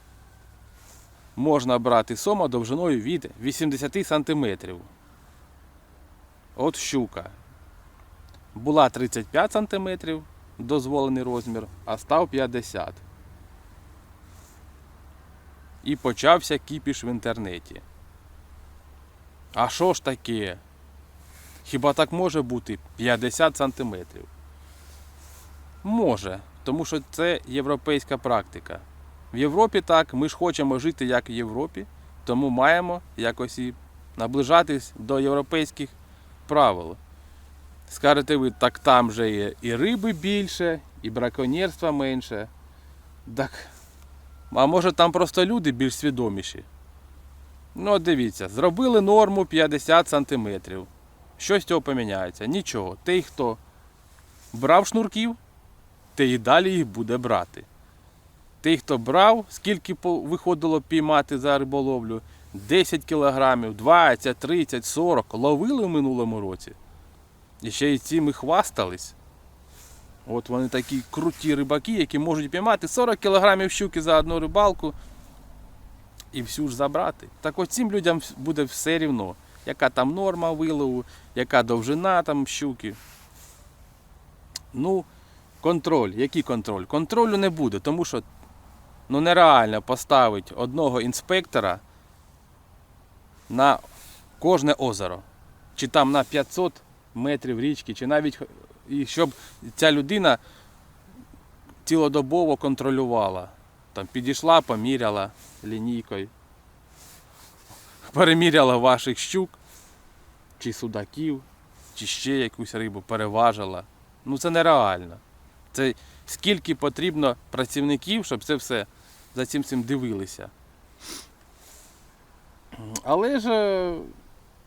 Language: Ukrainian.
Можна брати сома довжиною від 80 см. От щука. Була 35 см дозволений розмір, а став 50. І почався кіпіш в інтернеті. А що ж таке? Хіба так може бути 50 сантиметрів? Може, тому що це європейська практика. В Європі так, ми ж хочемо жити як в Європі, тому маємо якось і наближатись до європейських правил. Скажете ви, так там же є і риби більше, і браконьєрства менше. Так, а може там просто люди більш свідоміші? Ну, дивіться, зробили норму 50 см. Що з цього поміняється? Нічого. Той, хто брав шнурків, той і далі їх буде брати. Той, хто брав, скільки виходило піймати за риболовлю, 10 кілограмів, 20, 30, 40 ловили в минулому році. І ще й цим і хвастались. От вони такі круті рибаки, які можуть піймати 40 кілограмів щуки за одну рибалку і всю ж забрати. Так от цим людям буде все рівно. Яка там норма вилову, яка довжина там щуки. Ну, контроль. Який контроль? Контролю не буде, тому що ну, нереально поставити одного інспектора на кожне озеро. Чи там на 500 метрів річки, чи навіть і щоб ця людина цілодобово контролювала. Там підійшла, поміряла лінійкою, переміряла ваших щук, чи судаків, чи ще якусь рибу переважила. Ну це нереально. Це скільки потрібно працівників, щоб це все за цим цим дивилися. Але ж е,